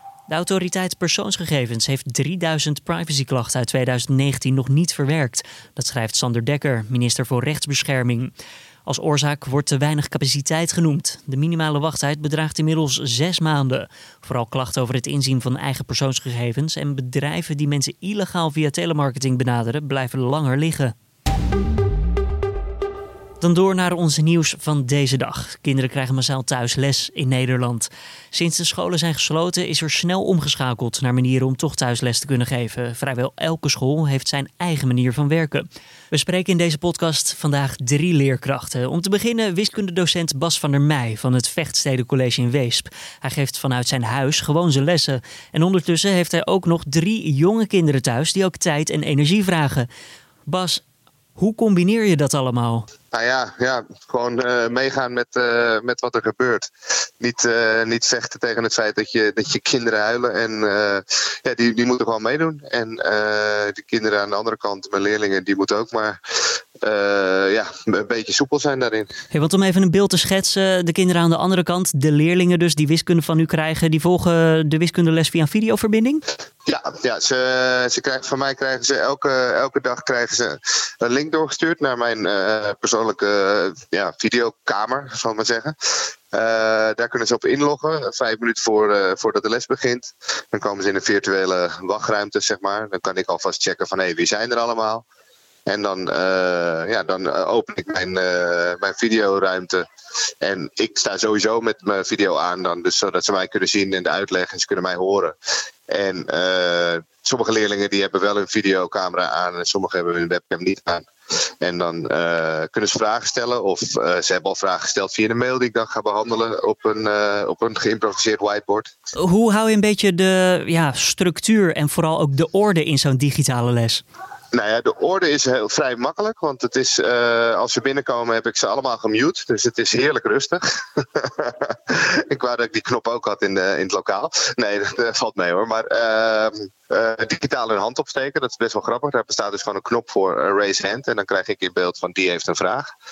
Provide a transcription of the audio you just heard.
De autoriteit persoonsgegevens heeft 3000 privacyklachten uit 2019 nog niet verwerkt. Dat schrijft Sander Dekker, minister voor Rechtsbescherming. Als oorzaak wordt te weinig capaciteit genoemd. De minimale wachttijd bedraagt inmiddels zes maanden. Vooral klachten over het inzien van eigen persoonsgegevens en bedrijven die mensen illegaal via telemarketing benaderen blijven langer liggen. Dan door naar ons nieuws van deze dag. Kinderen krijgen massaal thuis les in Nederland. Sinds de scholen zijn gesloten is er snel omgeschakeld naar manieren om toch thuis les te kunnen geven. Vrijwel elke school heeft zijn eigen manier van werken. We spreken in deze podcast vandaag drie leerkrachten. Om te beginnen wiskundedocent Bas van der Meij van het Vechtsteden College in Weesp. Hij geeft vanuit zijn huis gewoon zijn lessen. En ondertussen heeft hij ook nog drie jonge kinderen thuis die ook tijd en energie vragen. Bas, hoe combineer je dat allemaal? Nou ja, ja gewoon uh, meegaan met, uh, met wat er gebeurt. Niet, uh, niet vechten tegen het feit dat je, dat je kinderen huilen. En ja, die, die moeten gewoon meedoen. En de kinderen aan de andere kant, mijn leerlingen, die moeten ook maar ja, een beetje soepel zijn daarin. Hey, want om even een beeld te schetsen, de kinderen aan de andere kant, de leerlingen dus die wiskunde van u krijgen, die volgen de wiskundeles via een videoverbinding? Ja, ja ze, ze krijgen, van mij krijgen ze elke, elke dag krijgen ze een link doorgestuurd naar mijn persoonlijke persoonlijke ja, videokamer, zal ik maar zeggen. Uh, daar kunnen ze op inloggen, vijf minuten voor, voordat de les begint. Dan komen ze in een virtuele wachtruimte, zeg maar. Dan kan ik alvast checken van, hé, hey, wie zijn er allemaal? En dan, uh, ja, dan open ik mijn, mijn videoruimte. En ik sta sowieso met mijn video aan, dan, dus zodat ze mij kunnen zien in de uitleg en ze kunnen mij horen. En sommige leerlingen die hebben wel een videocamera aan en sommige hebben hun webcam niet aan. En dan kunnen ze vragen stellen. Of ze hebben al vragen gesteld via de mail die ik dan ga behandelen op een, op een geïmproviseerd whiteboard. Hoe hou je een beetje de ja, structuur en vooral ook de orde in zo'n digitale les? Nou ja, de orde is heel, vrij makkelijk. Want het is, uh, als ze binnenkomen heb ik ze allemaal gemute. Dus het is heerlijk rustig. ik wou dat ik die knop ook had in, in het lokaal. Nee, dat, valt mee hoor. Maar uh, uh, digitaal een hand opsteken, dat is best wel grappig. Daar bestaat dus gewoon een knop voor raise hand. En dan krijg ik in beeld van die heeft een vraag.